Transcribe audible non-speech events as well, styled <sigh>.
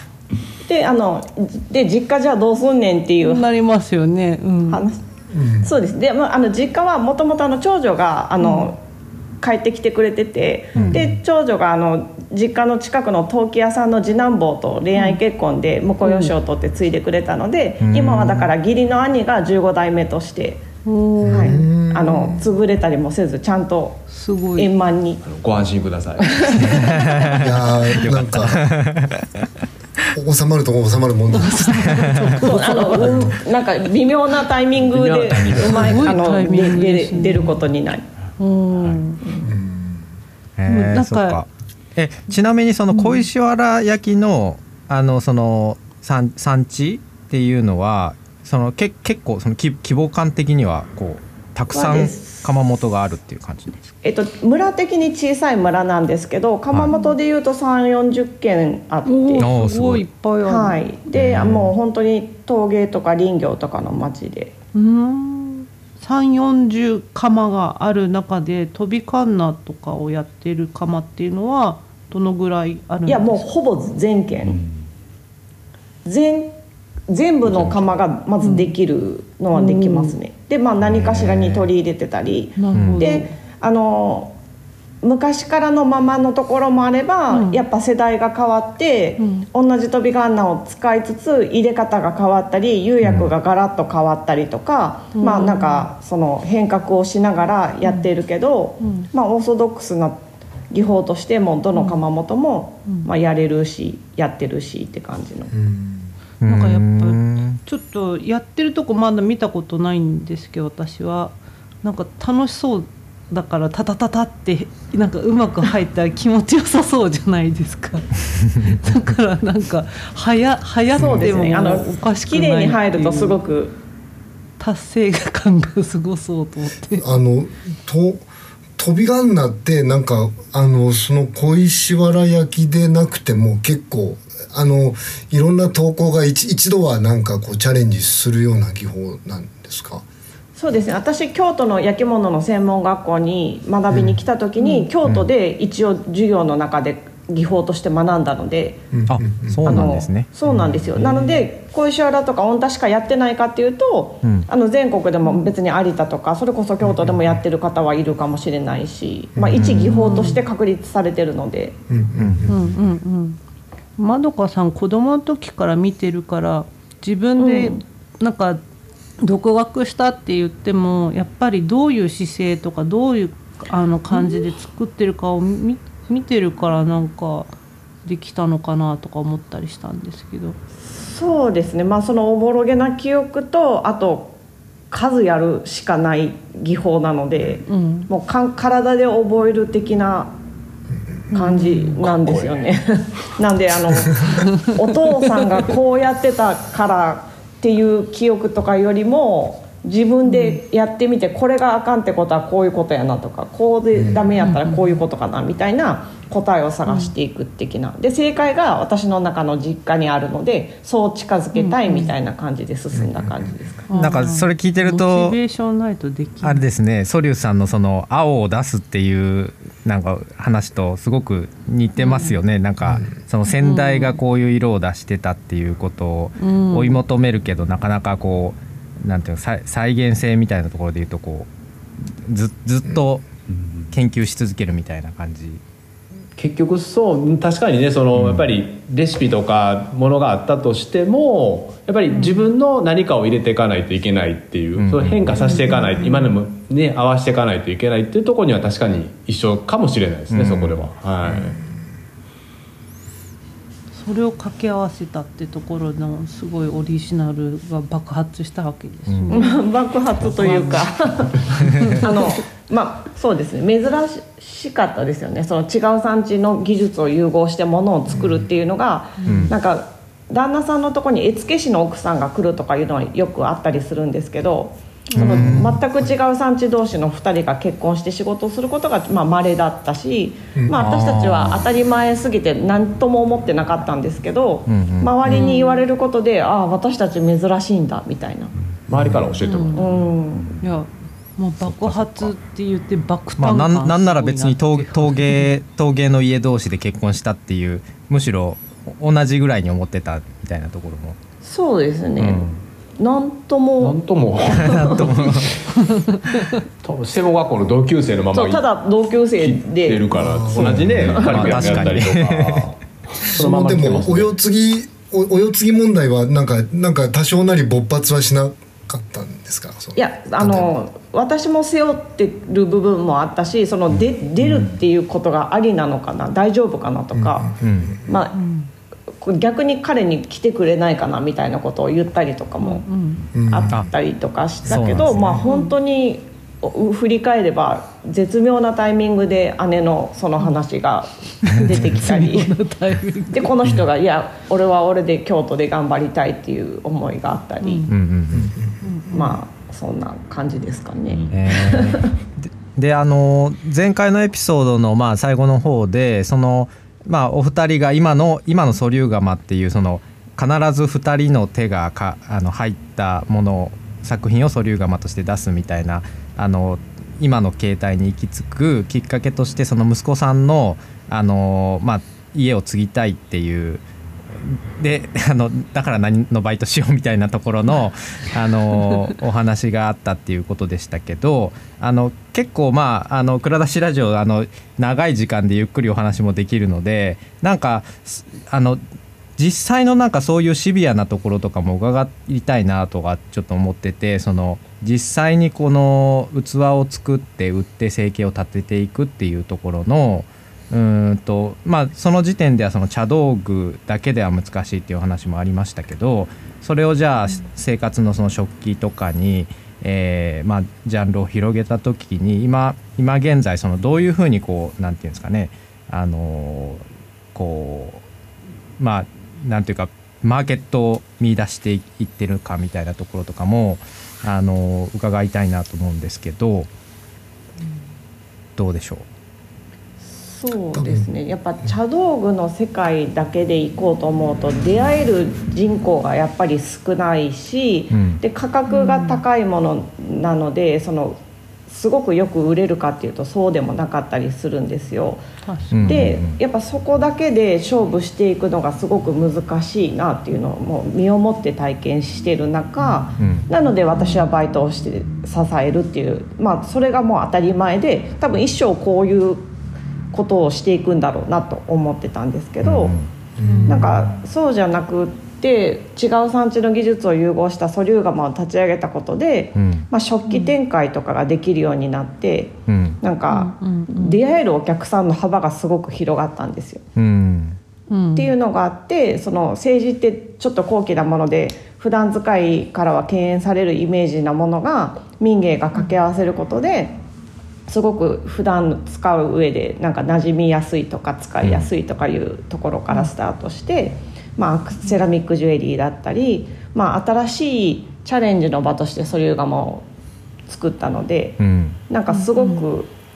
であので実家じゃあどうすんねんっていうなりますよね。うん。話、そうです。で、まあ、あの実家はもともと長女があの、帰ってきてくれてて、で長女があの実家の近くの陶器屋さんの次男坊と恋愛結婚で婿養子を取って継いでくれたので、ん。今はだから義理の兄が15代目として、はい、あの潰れたりもせずちゃんとすごい。円満に。ご安心ください。いやーなんか収まるとこ収まるもんなんですねそうあの、<laughs> うんなんか微妙なタイミングでうまいあのタイミングでですね。で出ることになり。うん。へなんかーそっかえちなみにその小石原焼きの、あのその産産地っていうのはそのけ結構その規規模感的にはこうたくさん窯元があるっていう感じですか？えっと、村的に小さい村なんですけど窯元でいうと3 4 0軒あって、おーすごい。いっぱいある、はい、でもう本当に陶芸とか林業とかの町で。うん3 4 0窯がある中で飛びカンナとかをやってる窯っていうのはどのぐらいあるんですか？いやもうほぼ全県、全全部の窯がまずできるのはできますね、でまあ何かしらに取り入れてたり、であの昔からのままのところもあれば、うん。やっぱ世代が変わって、同じ飛びガンナを使いつつ入れ方が変わったり釉薬がガラッと変わったりとか、まあなんかその変革をしながらやっているけど、まあオーソドックスな技法としてもどの窯元も、まあ、やれるしやってるしって感じの。なんかやっぱうん。ちょっとやってるとこまだ見たことないんですけど私は。なんか楽しそうだからタタタタってなんかうまく入ったら気持ちよさそうじゃないですか。<laughs> だからなんかはや流行そうってもおかしくない綺麗に入るとすごく。く達成感がすごそうと思って。あのと飛びがんなってなんかあのその小石原焼きでなくても結構あのいろんな投稿が一一度はなんかこうチャレンジするような技法なんですか？そうですね。私京都の焼き物の専門学校に学びに来た時に、京都で一応授業の中で技法として学んだので、あそうなんですね。そうなんですよ、なので小石原とか御田しかやってないかっていうと、ん。あの全国でも別に有田とかそれこそ京都でもやってる方はいるかもしれないし、まあ、一技法として確立されてるので、うんうんうん。まどかさん子供の時から見てるから自分でうん。なんか独学したって言ってもやっぱりどういう姿勢とかどういうあの感じで作ってるかを見見てるからなんかできたのかなとか思ったりしたんですけど。そうですねまあそのおぼろげな記憶とあと数やるしかない技法なので、うんもうかん体で覚える的な感じなんですよね。<laughs> なんであのお父さんがこうやってたからっていう記憶とかよりも自分でやってみてこれがあかんってことはこういうことやなとかこうでダメやったらこういうことかなみたいな答えを探していく的なで正解が私の中の実家にあるのでそう近づけたいみたいな感じで進んだ感じですか。なんかそれ聞いてるとモチベーションないとできない。あれですねソリュウさんのその青を出すっていうなんか話とすごく似てますよね、なんかその先代がこういう色を出してたっていうことをうん。追い求めるけどなかなかこうなんていうの再再現性みたいなところで言うとこうずずっと研究し続けるみたいな感じ。結局そう確かにねその、やっぱりレシピとかものがあったとしてもやっぱり自分の何かを入れていかないといけないっていう、うん。その変化させていかない、今でもね合わせていかないといけないっていうところには確かに一緒かもしれないですね、うん。そこでは。はいそれを掛け合わせたってところのすごいオリジナルが爆発したわけですよね。爆発というか <laughs> あのまあそうですね珍しかったですよねその違う産地の技術を融合してものを作るっていうのが、なんか旦那さんのとこに絵付け師の奥さんが来るとかいうのはよくあったりするんですけど。その全く違う産地同士の2人が結婚して仕事をすることがまあ稀だったし、まあ、私たちは当たり前すぎて何とも思ってなかったんですけど、周りに言われることで、ああ私たち珍しいんだみたいな。周りから教えてもらう、うん。いやもう爆発って言って爆まあ、なんなんなら別に陶芸陶芸の家同士で結婚したっていうむしろ同じぐらいに思ってたみたいなところも、そうですね、うんなんとなんも。とも。<laughs> 多分専門学校の同級生のままそうただ同級生で。るから同じねカリキュラムやったりとか。そのままでもお世継ぎおお世継ぎ問題はなんかなんか多少なり勃発はしなかったんですか？いやあの私も背負ってる部分もあったしそので出るっていうことがありなのかな？大丈夫かな？とか、うん。まあ、こう逆に彼に来てくれないかなみたいなことを言ったりとかもうんあったりとかしたけど、うなんね。まあ本当にお振り返れば絶妙なタイミングで姉のその話が出てきたり。でこの人が「いや俺は俺で京都で頑張りたい」っていう思いがあったり、うん。まあそんな感じですかね。えー。でであの前回のエピソードのまあ最後の方でそのまあお二人が今の今の素粒釜っていうその必ず二人の手がかあの入ったものを作品を素粒釜として出すみたいなあの今の形態に行き着くきっかけとしてその息子さんのあの、まあ、家を継ぎたいっていうであのだから何のバイトしようみたいなところのあのお話があったっていうことでしたけどあの結構まああの蔵出しラジオあの長い時間でゆっくりお話もできるのでなんかすあの実際のなんかそういうシビアなところとかも伺いたいなとかちょっと思っててその実際にこの器を作って売って生計を立てていくっていうところのうーんとまあその時点ではその茶道具だけでは難しいっていう話もありましたけどそれをじゃあ生活のその食器とかに、えーまあ、ジャンルを広げた時に今今現在そのどういうふうにこうなんていうんですかねあのこうまあなんていうかマーケットを見出していってるかみたいなところとかもあの伺いたいなと思うんですけどどうでしょう？そうですね。やっぱ茶道具の世界だけで行こうと思うと出会える人口がやっぱり少ないし、うん。で価格が高いものなのでそのすごくよく売れるかっていうとそうでもなかったりするんですよ。でやっぱそこだけで勝負していくのがすごく難しいなっていうのをもう身をもって体験してる中、うん。なので私はバイトをして支えるっていうまあそれがもう当たり前で多分一生こういうことをしていくんだろうなと思ってたんですけど、なんかそうじゃなくって違う産地の技術を融合したソリューガマを立ち上げたことで、うん。まあ、食器展開とかができるようになって、うん。なんかうんうん。出会えるお客さんの幅がすごく広がったんですよ。うん。うん。っていうのがあってその政治ってちょっと高貴なもので普段使いからは敬遠されるイメージなものが民芸が掛け合わせることですごく普段使う上でなんか馴染みやすいとか使いやすいとかいうところからスタートして、まあ、セラミックジュエリーだったり、まあ、新しいチャレンジの場としてソリューガマを作ったのでうん。なんかすごく